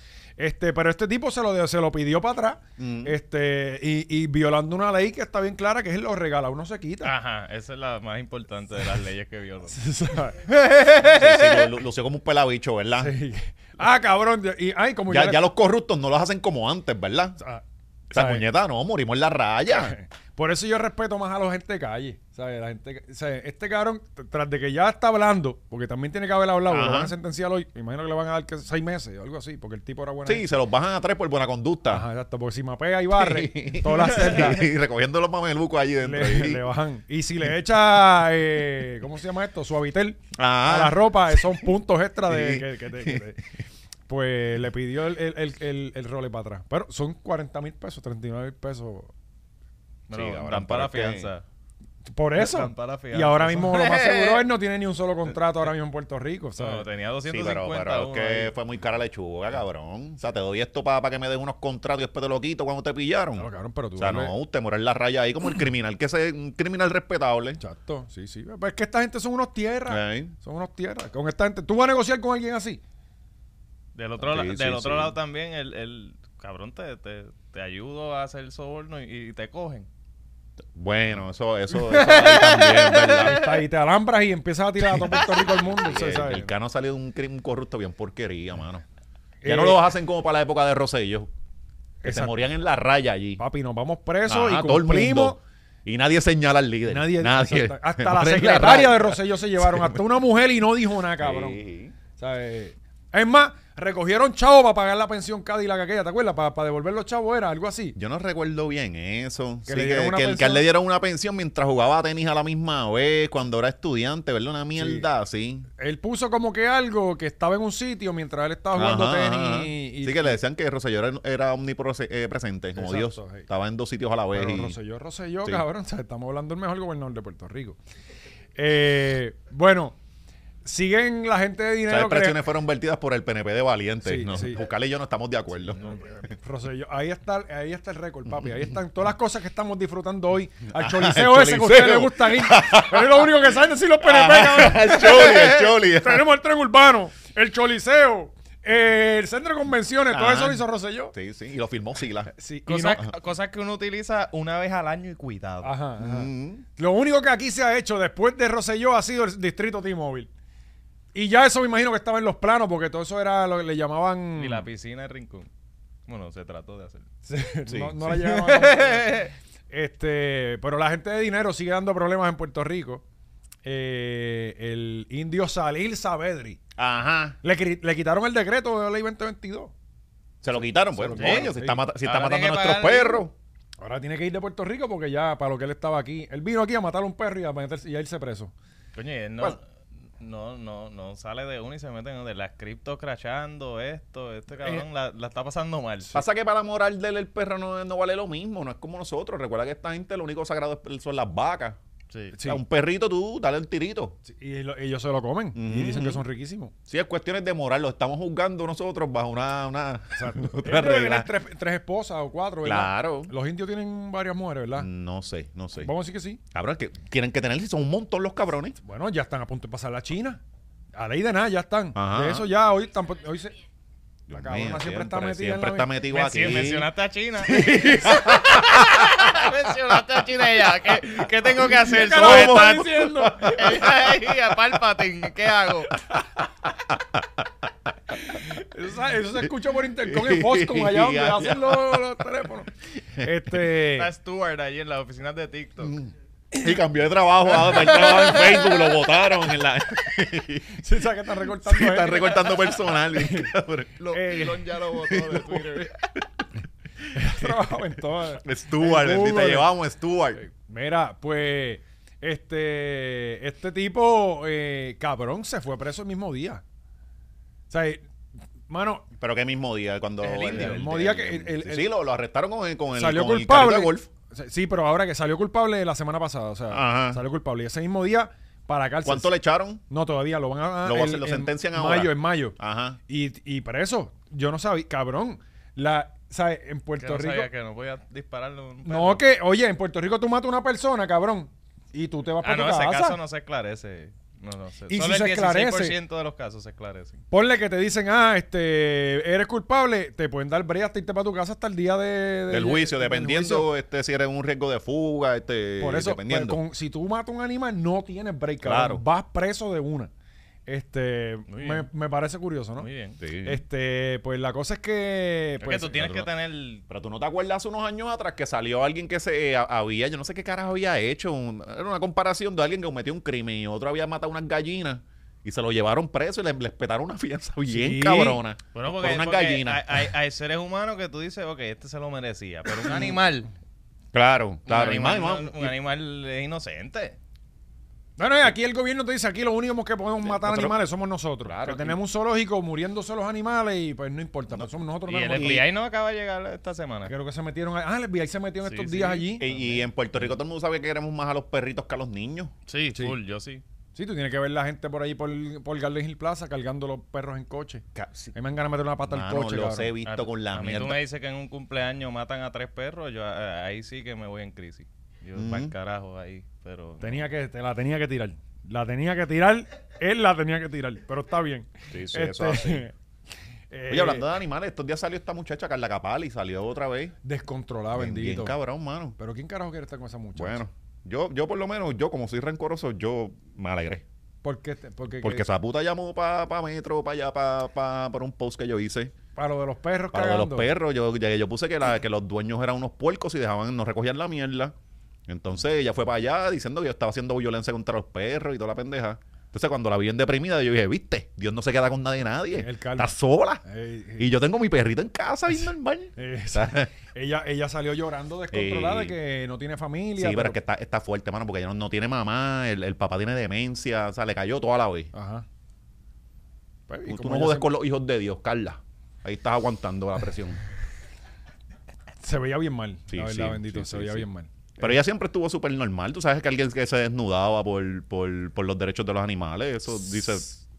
Este, pero este tipo se lo, de- se lo pidió para atrás Mm. este, y, y violando una ley que está bien clara, que es lo regala, uno se Ah. quita. Ajá, esa es la más importante de las leyes que violan. Sí, sí, lu- lució como un pelabicho, ¿verdad? Sí. Ah, cabrón. Y, ay, como Ya, le- ya los corruptos no los hacen como antes, ¿verdad? Ah, O sea, ¿sabes? puñeta, no, morimos en la raya. Por eso yo respeto más a la gente de calle. ¿sabes? La gente, o sea, Este cabrón, t- tras de que ya está hablando, porque también tiene que haber hablado, lo Ajá. van a sentenciar hoy. Me imagino que le van a dar que seis meses o algo así, porque el tipo era bueno. Sí, se los bajan a tres por buena conducta. Ajá, exacto, porque si mapea y barre, todas las celdas y recogiendo los mamelucos allí dentro. le, Y- le bajan. Y si le echa, eh, ¿cómo se llama esto? Suavitel Ah. a la ropa, eh, son puntos extra de Sí. que, que te- que te- Pues le pidió el, el, el, el- el role para atrás. Pero son 40 mil pesos, 39 mil pesos. Pero Sí, cabrón, dan para la pero es que- fianza. Por eso. Están para fiar. Y ahora mismo lo más seguro él no tiene ni un solo contrato ahora mismo en Puerto Rico. No, ¿sabes? tenía Sí, 250 pero, pero uno es que ahí. fue muy cara la lechuga, cabrón. O sea, te doy esto para que me des unos contratos y después te lo quito cuando te pillaron. Claro, cabrón, pero tú o sea, dale- no, usted morir en la raya ahí como el criminal, que es un criminal respetable. Exacto, sí, sí. Pero es que esta gente son unos tierras. Ey. Son unos tierras. Con esta gente. ¿Tú vas a negociar con alguien así? Del otro, la- Sí, del sí, otro sí. lado también, el, el cabrón te, te, te ayudo a hacer el soborno y, y te cogen. Bueno, eso, eso, eso ahí también, ¿verdad? Está ahí, te alambras y empiezas a tirar a todo Puerto Rico el mundo. Sí, ¿sabes? el, el Cano ha salido un crimen corrupto bien porquería, mano. Ya Eh, no los hacen como para la época de Rosselló. Que se Exacto. morían en la raya allí. Papi, nos vamos presos Ajá, y todo el cumplimos. mundo. Y nadie señala al líder. Nadie, nadie. exacto. Hasta Se la mueren en secretaria raya. de Rosselló se llevaron. Hasta una mujer y no dijo nada, cabrón. Sí. ¿Sabes? Es más, recogieron chavo para pagar la pensión Cadillac aquella, ¿te acuerdas? Para, devolver los chavos era algo así. Yo no recuerdo bien eso. Que Sí, le Que, dieron que una el pensión. Carl le dieron una pensión mientras jugaba tenis a la misma vez, cuando era estudiante, ¿verdad? Una mierda así. Él puso como que algo que estaba en un sitio mientras él estaba jugando Ajá, tenis ajá. y... y- sí, que le decían que Rosselló era, era omnipresente, Exacto, como Dios. sí. Estaba en dos sitios a la vez. Pero y- Rosselló, Rosselló, Sí. cabrón, o sea, estamos hablando del mejor gobernador de Puerto Rico. Eh, bueno, siguen la gente de Esas dinero... que- expresiones fueron vertidas por el PNP de Valientes. Sí, ¿no? sí. Buscal y yo no estamos de acuerdo. Rosselló, ahí está, ahí está el récord, papi. Ahí están todas las cosas que estamos disfrutando hoy. Al Ajá, choliseo el ese que a ustedes les Ah, choliseo. Ah, gusta ir. Pero es lo único que saben decir los PNP, cabrón. el Choli, el Choli. Tenemos el tren urbano, el choliseo, eh, el centro de convenciones, todo Ah. eso lo hizo Rosselló. Sí, sí, y lo firmó Sila. Sí, y no- Cosas, cosas que uno utiliza una vez al año y cuidado. Ajá, ajá. Mm. Lo único que aquí se ha hecho después de Rosselló ha sido el distrito T-Mobile. Y ya eso me imagino que estaba en los planos, porque todo eso era lo que le llamaban. Y la piscina de Rincón. Bueno, se trató de hacer. Sí, no, no sí. la llamaban a- este, pero la gente de dinero sigue dando problemas en Puerto Rico. Eh, el indio Salil Saavedri. Ajá. Le, cri- le quitaron el decreto de la ley 2022. Se lo quitaron, pues. lo coño, quitaron, si sí. está, mata- si está Ahora matando a tiene que nuestros pagar el- perros. Ahora tiene que ir de Puerto Rico porque ya para lo que él estaba aquí. Él vino aquí a matar a un perro y a, meterse- y a irse preso. Coño, y él no, no, no, no sale de uno y se mete en de las cripto crashando, esto, Eh. este cabrón la, la está pasando mal. Pasa que para la moral del el perro no, no vale lo mismo, no es como nosotros. Recuerda que esta gente lo único sagrado es- son las vacas. Sí. Sí. O sea, un perrito tú, dale un tirito. Sí, Y lo- ellos se lo comen. Y dicen que son riquísimos. Sí, es cuestiones de moral, lo estamos juzgando nosotros bajo una, una otra Él debe regla. tener tres, tres esposas o cuatro, ¿verdad? Claro. Mm, Los indios tienen varias mujeres, ¿verdad? No sé, no sé. Ah. Vamos a decir que sí. Cabrón, que tienen que tener, si son un montón los cabrones. Bueno, ya están a punto de pasar la China. A ley de nada, ya están. Ajá. De eso ya hoy tampoco. Hoy se... Dios cabrona mío, siempre está metida en Siempre la está mi- metido Men- aquí. Mencionaste a China. mencionaste a China y ya. ¿Qué, qué tengo que hacer? carajo Pues Solo estás estar- diciendo? Ahí, a Palpatine, ¿qué hago? Eso, se- eso se escucha por intercom en Boston, allá donde hacen los, los teléfonos. Este. Mm. Está Stuart ahí en las oficinas de TikTok. Y cambió de trabajo, ahora está el trabajo en Facebook, lo votaron en la... Sí, o sea, que están recortando. Sí, están gente. recortando personal. bien cabrón. Lo- Ey. Elon ya lo votó de Twitter. Trabajo en todo. Stuart, En bendito, Google. te llevamos Stuart. Mira, pues este este tipo eh, cabrón se fue preso el mismo día. O sea, eh, mano, Pero qué mismo día, cuando... El indio, el mismo día que el- el- sí, sí, lo, lo arrestaron con, el- con el, salió con el culpable. carrito de golf. O sea, Sí, pero ahora que salió culpable la semana pasada, o sea, Ajá. salió culpable y ese mismo día para cárcel. ¿Cuánto le echaron? No, todavía lo van a ah, Lo va a el- hacer- lo en sentencian mayo, ahora. Ah. en mayo. Ajá. Y, y preso. Yo no sabía, cabrón. La, ¿sabes? En Que Puerto no Rico. sabía que no podía dispararle a un perro. No, que, oye, en Puerto Rico tú matas a una persona, cabrón. Y tú te vas para Ah, tu no, casa. ese caso no se esclarece. No, no sé. ¿Y Solo si se el esclarece? 16% de los casos se esclarecen. Ponle que te dicen, ah, este, eres culpable, te pueden dar brea hasta irte para tu casa hasta el día de, de- Del juicio, del dependiendo juicio. este, si eres un riesgo de fuga, este, Por eso, dependiendo. pues, con- si tú matas a un animal, no tienes break, Claro. cabrón. Vas preso de una. Este, Muy me, bien. me parece curioso, ¿no? Muy bien. Sí. Este, pues la cosa es que. Es Pues, que tú tienes otro- que tener... Pero tú no te acuerdas hace unos años atrás que salió alguien que se eh, ha- había, yo no sé qué carajo había hecho, un- era una comparación de alguien que cometió un crimen y otro había matado unas gallinas y se lo llevaron preso y le, le espetaron una fianza bien Sí. cabrona Bueno, por porque, unas porque gallinas. Hay, hay- hay seres humanos que tú dices, ok, este se lo merecía. Pero un animal... claro, claro. un y animal, más, no- y más- un animal es inocente. Bueno, y aquí el gobierno te dice, aquí los únicos que podemos Sí, matar nosotros- animales somos nosotros. Claro, que aquí- tenemos un zoológico muriéndose los animales y pues no importa, pues somos nosotros. Y el tenemos- FBI no acaba de llegar esta semana. Creo que se metieron. ahí. Ah, el FBI se metió en Sí, estos sí. días allí. y- y en Puerto Rico todo el mundo sabe que queremos más a los perritos que a los niños. Sí, Sí. full, yo sí. Sí, tú tienes que ver la gente por ahí por, por Garden Hill Plaza cargando los perros en coche. Ca- sí. A mí me han ganas de meter una pata al Mano, coche. los he cabrón. visto con a la mí tú mierda. me dices que en un cumpleaños matan a tres perros, yo eh, ahí sí que me voy en crisis. Yo, Ujú. pa'l carajo ahí, pero... Tenía que, te la tenía que tirar. La tenía que tirar. Él la tenía que tirar. Pero está bien. Este, Sí, sí, eso es así. eh, Oye, hablando de animales, estos días salió esta muchacha Carla Capali, salió otra vez. Descontrolada, Bien- Ah, bendito. bien cabrón, mano. Pero ¿quién carajo quiere estar con esa muchacha? Bueno, yo, yo por lo menos, yo como soy rencoroso, yo me alegré. ¿Por qué te- porque, Porque esa puta llamó para pa Metro, para allá, para pa, por un post que yo hice. para lo de los perros Para lo de cagando. los perros, yo, ya- yo puse que, la- que los dueños eran unos puercos y dejaban, no recogían la mierda. Entonces ella fue para allá diciendo que yo estaba haciendo violencia contra los perros y toda la pendeja. Entonces cuando la vi en deprimida, yo dije, viste, Dios no se queda con nadie, nadie. El calma. Está sola. Ey, ey. Y yo tengo mi perrito en casa, bien normal. Eh, O sea, ella, ella salió llorando descontrolada de que no tiene Sí, familia. pero, es que está, está fuerte, mano, porque ella no, no tiene mamá, el, el papá tiene demencia, o sea, le cayó toda la vez. Ajá. Pues, ¿y Tú, tú cómo no ella jodes se- con los hijos de Dios, Carla. Ahí estás aguantando la presión. Se veía bien mal, Sí, la verdad, sí, bendito, sí, se sí, veía sí. bien mal. Pero ella siempre estuvo súper normal. Tú sabes que alguien que se desnudaba por, por, por los derechos de los animales, eso dice...